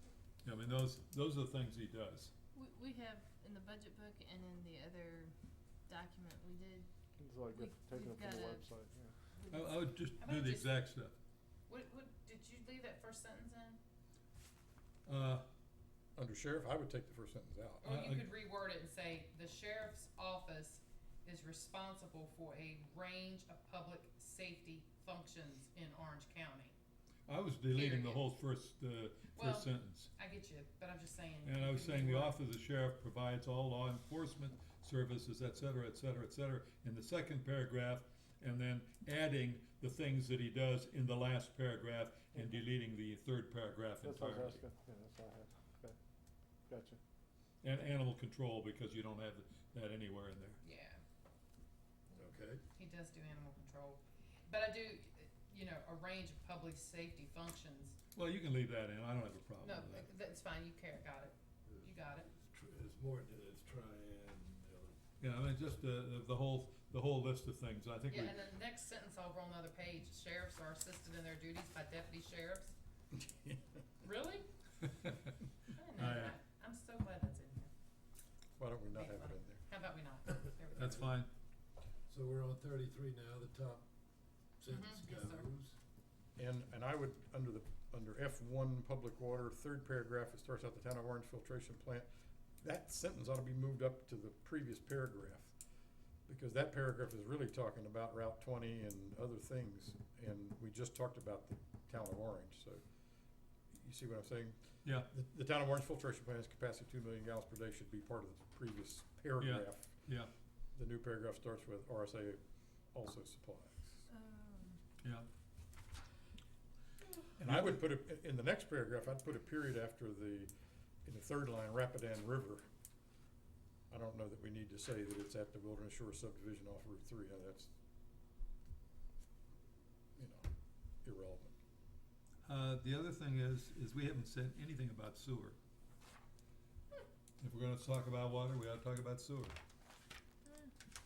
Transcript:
I mean, those, those are the things he does. We, we have in the budget book and in the other document we did. It's like We- if taken we've up from the gotta- website, yeah. with I, I would just How do about the just- exact stuff. What, what did you leave that first sentence in? Uh, Under sheriff, I would take the first sentence out. Or Uh, you I- could reword it and say the sheriff's office is responsible for a range of public safety functions in Orange County. I was deleting the Period. whole first, uh, Well, first sentence. I get you, but I'm just saying. And you I was could saying the reword- office of the sheriff provides all law enforcement services, et cetera, et cetera, et cetera, in the second paragraph, and then adding the things that he does in the last paragraph and deleting the third paragraph That's what I was entirely. asking, yeah, that's what I had, okay, gotcha. And animal control, because you don't have that anywhere in there. Yeah. Okay. He does do animal control, but I do, you know, a range of public safety functions. Well, you can leave that in, I don't have a problem No, with that. that's fine, you care, got it, you got it. It's tr- It's more than it's Tryon, uh, Yeah, I mean, just uh, the, the whole, the whole list of things, I think we, Yeah, and then the next sentence over on another page, sheriffs are assisted in their duties by deputy sheriffs. Really? I didn't know I, uh, that. I'm so glad that's in here. Why don't we not have it in there? How about we not? There we go. that's fine. so we're on thirty-three now, the top sentence Mhm, yes, goes. sir. And, and I would, under the, under F one, public water, third paragraph, it starts out the town of Orange filtration plant. That sentence ought to be moved up to the previous paragraph, because that paragraph is really talking about Route twenty and other things, and we just talked about the town of Orange, so. You see what I'm saying? Yeah. The, the town of Orange filtration plant's capacity of two million gallons per day should be part of the previous paragraph. yeah. The new paragraph starts with RSA also supplies. Oh. Um, And I would put a, in the next paragraph, I'd put a period after the, in the third line, Rapidan River. I don't know that we need to say that it's at the Wilderness Shore subdivision off Route three, uh, that's, you know, irrelevant. Uh, the other thing is, is we haven't said anything about sewer. If we're gonna talk about water, we ought to talk about sewer.